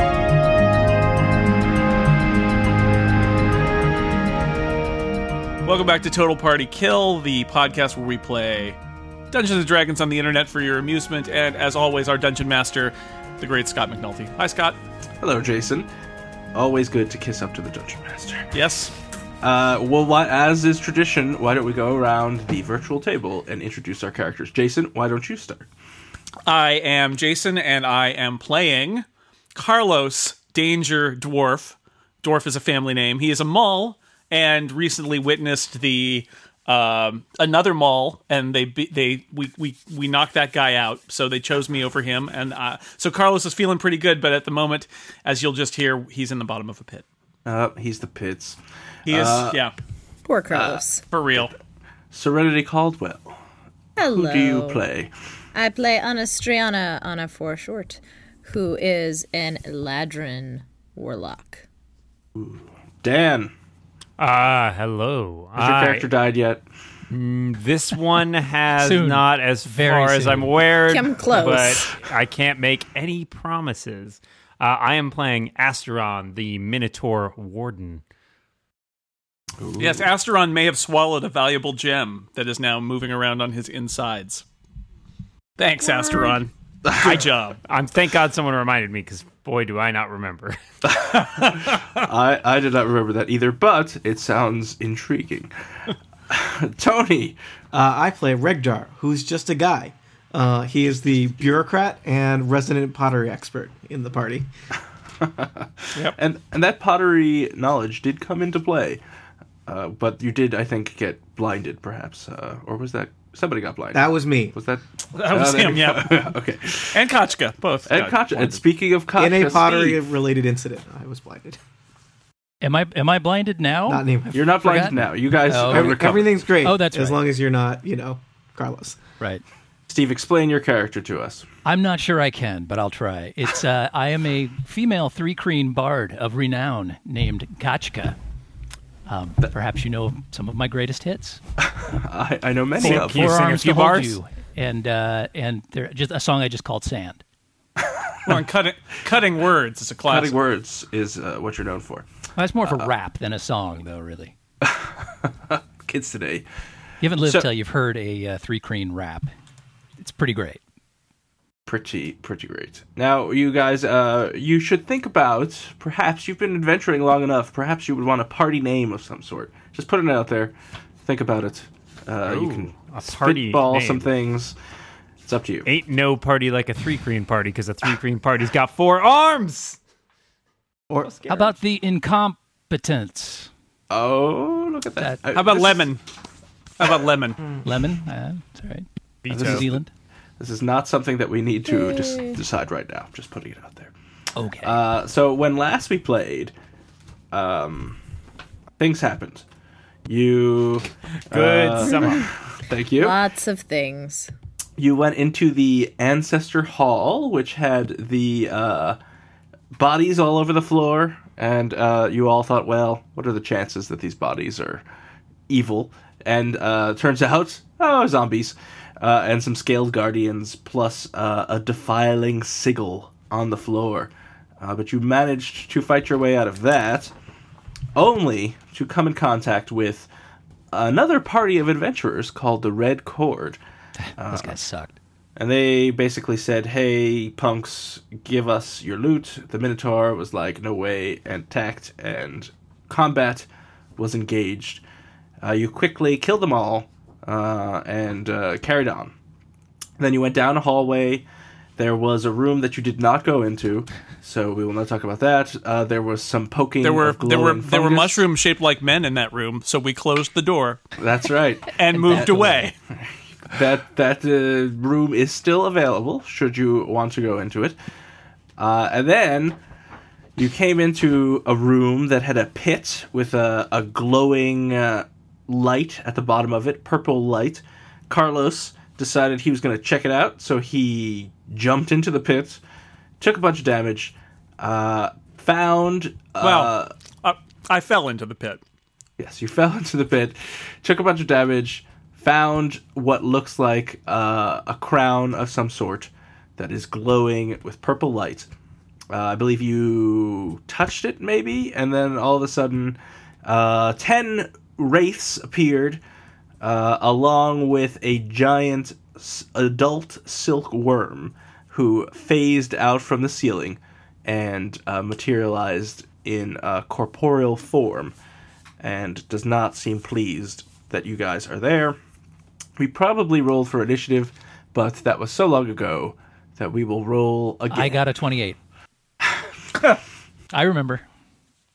Welcome back to Total Party Kill, the podcast where we play Dungeons and Dragons on the internet for your amusement, and as always, our dungeon master, the great Scott McNulty. Hi, Scott. Hello, Jason. Always good to kiss up to the Dungeon Master. Yes. Uh, well, why, as is tradition, why don't we go around the virtual table and introduce our characters? Jason, why don't you start? I am Jason, and I am playing Carlos Danger Dwarf. Dwarf is a family name. He is a mall, and recently witnessed the um, another mall, and they be- they we we we knocked that guy out. So they chose me over him, and uh, so Carlos is feeling pretty good. But at the moment, as you'll just hear, he's in the bottom of a pit. Uh, he's the pits. He is, yeah, Uh, Poor Carlos. for real. Serenity Caldwell. Hello. Who do you play? I play Anastriana Anna for short, who is an Eladrin warlock. Dan. Ah, hello. Has your I- mm, character died yet? this one has Soon. not, as Very far as soon. I'm aware, Come close. but I can't make any promises. Uh, I am playing Asteron, the Minotaur Warden. Yes, Asteron may have swallowed a valuable gem that is now moving around on his insides. Thanks, Asteron. Good job. I'm Um, thank God someone reminded me because boy, do I not remember. I, I did not remember that either, but it sounds intriguing. Tony. Uh, I play Regdar, who's just a guy. Uh, he is the bureaucrat and resident pottery expert in the party. And, and that pottery knowledge did come into play. Uh, but you did, I think, get blinded, perhaps. Uh, or was that. Somebody got blinded. That was me. Was that? That was Oh, there him, you yeah. go. okay. And Kochka, both. got And, Koch- and pointed. speaking of Koch, In a pottery related incident, I was blinded. Am I am I blinded now? Not named. you're not blind Forgotten. now. You guys Oh, have Every- recovered. everything's great. Oh, that's As right. long as you're not, you know, Carlos. right. Steve, explain your character to us. I'm not sure I can, but I'll try. It's uh, I am a female three creen bard of renown named Kachka. Um, perhaps you know some of my greatest hits. I, I know many Four- of Can you them. four- sing a arms few to hold bars? you, and uh, and there, just a song I just called Sand. We're on cutting, cutting words is a classic. Cutting words is uh, what you're known for. That's more of a rap than a song, though. Really, Kids today. you haven't lived So- till you've heard a uh, three creen rap. It's pretty great. pretty pretty great. Now, you guys, uh, you should think about perhaps you've been adventuring long enough. Perhaps you would want a party name of some sort. Just putting it out there. Think about it. Uh, you can a party spitball name. some things. It's up to you. Ain't no party like a three green party because a three green party's got four arms. Or How about the incompetence? Oh, look at that. That- How about this- Hmm. lemon? How about lemon? Lemon. Uh, it's all right. New is- Veto. Zealand. This is not something that we need to dis- decide right now. Just putting it out there. Okay. Uh, so when last we played, um, things happened. You, uh, Good summer. thank you. Lots of things. You went into the ancestor hall, which had the uh, bodies all over the floor, and uh, you all thought, well, what are the chances that these bodies are evil? And uh, turns out, oh, zombies, uh, and some scaled guardians, plus uh, a defiling sigil on the floor. Uh, but you managed to fight your way out of that, only to come in contact with another party of adventurers called the Red Cord this guy sucked. and they basically said, "Hey, punks, give us your loot." The Minotaur was like, "No way!" and attacked, and combat was engaged. Uh, you quickly killed them all uh, and uh, carried on. Then you went down a hallway. There was a room that you did not go into, so we will not talk about that. Uh, there was some poking. There were of there were glowing there were fungus. mushrooms shaped like men in that room, so we closed the door That's right. and moved away. that that uh, room is still available should you want to go into it. Uh, and then you came into a room that had a pit with a, a glowing uh, light at the bottom of it, purple light. Carlos decided he was going to check it out, so he jumped into the pit, took a bunch of damage, uh, found. Uh, Well, uh, I fell into the pit. Yes, you fell into the pit, took a bunch of damage, found what looks like uh, a crown of some sort that is glowing with purple light. Uh, I believe you touched it, maybe, and then all of a sudden, uh, ten wraiths appeared, uh, along with a giant s- adult silkworm who phased out from the ceiling and uh, materialized in a corporeal form and does not seem pleased that you guys are there. We probably rolled for initiative, but that was so long ago that we will roll again. I got a 28. I remember.